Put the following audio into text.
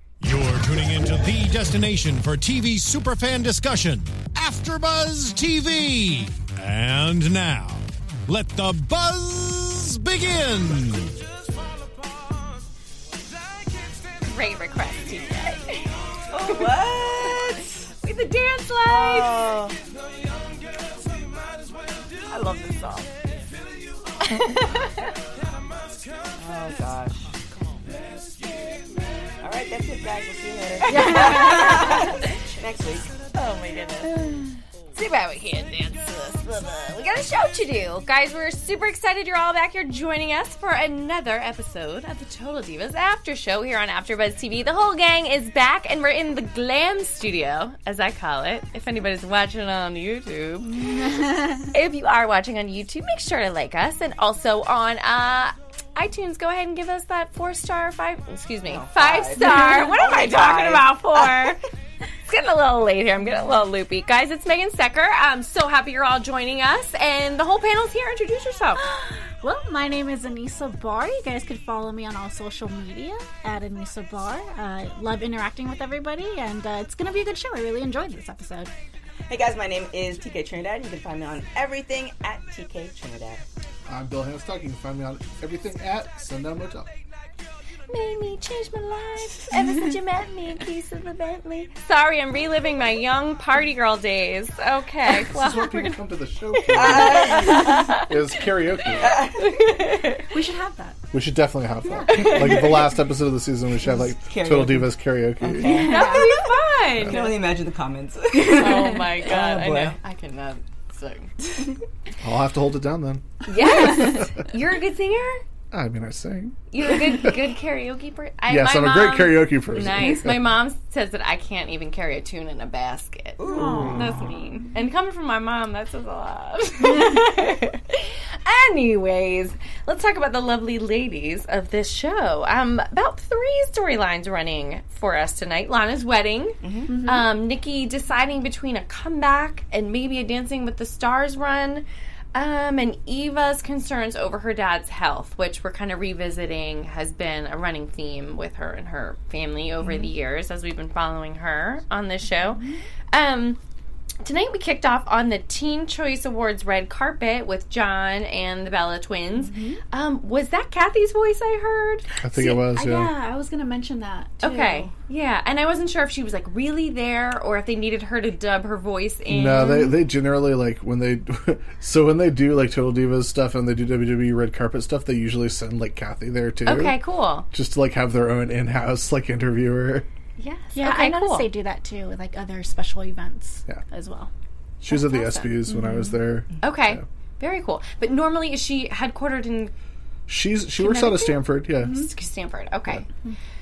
You're tuning into the destination for TV superfan discussion, AfterBuzz TV. And now, let the buzz begin. Great request, TJ. Oh, what? With the dance lights. Oh. I love this song. oh gosh. All right, that's it, guys. We'll see you later. Next week. Oh my goodness. See why we can't dance to this. Blah. We got a show to do. Guys, we're super excited you're all back here joining us for another episode of the Total Divas After Show here on AfterBuzz TV. The whole gang is back and we're in the glam studio, as I call it. If anybody's watching on YouTube. if you are watching on YouTube, make sure to like us and also on uh iTunes, go ahead and give us that four star, five, excuse me, five five. star. What am I talking about for? It's getting a little late here. I'm getting a little loopy. Guys, it's Megan Stecher. I'm so happy you're all joining us. And the whole panel's here. Introduce yourself. Well, my name is Anissa Barr. You guys can follow me on all social media at Anissa Barr. I love interacting with everybody, and uh, it's going to be a good show. I really enjoyed this episode. Hey guys, my name is TK Trinidad. You can find me on everything at TK Trinidad. I'm Bill Hanstock. You can find me on everything at Sundown Motel. Made me change my life ever since you met me. Piece of the Bentley. Sorry, I'm reliving my young party girl days. Okay. This Well, is what we're people gonna. come to the show for. is karaoke. We should have that. We should definitely have that. Like the last episode of the season, we should have like Total Karaoke. Divas karaoke. That would be fun. I can fun. only imagine the comments. Oh my oh, god. Oh, I know. I cannot sing. I'll have to hold it down then. Yes. You're a good singer? I mean, I sing. You're a good good karaoke person. Yes, I'm a great karaoke person. Nice. My mom says that I can't even carry a tune in a basket. That's mean. And coming from my mom, that says a lot. Anyways, let's talk about the lovely ladies of this show. Um, about three storylines running for us tonight. Lana's wedding, um, Nikki deciding between a comeback and maybe a Dancing with the Stars run. Um, and Eva's concerns over her dad's health, which we're kind of revisiting, has been a running theme with her and her family over the years as we've been following her on this show. Um, tonight we kicked off on the Teen Choice Awards red carpet with John and the Bella twins. Um, was that Kathy's voice I heard? I think it was, yeah. yeah, I was going to mention that. Too. Okay, yeah, and I wasn't sure if she was like really there or if they needed her to dub her voice in. No, they they generally like when they so when they do like Total Divas stuff and they do WWE red carpet stuff, they usually send like Kathy there too. Okay, cool. Just to like have their own in house like interviewer. Yes. Yeah, okay, I noticed cool. they do that too with like other special events Yeah. as well. She was at the awesome. ESPYS when I was mm-hmm. there. Okay. Yeah. Very cool. But normally is she headquartered in She's she works out of Stamford, yeah. Mm-hmm. Stamford? Okay.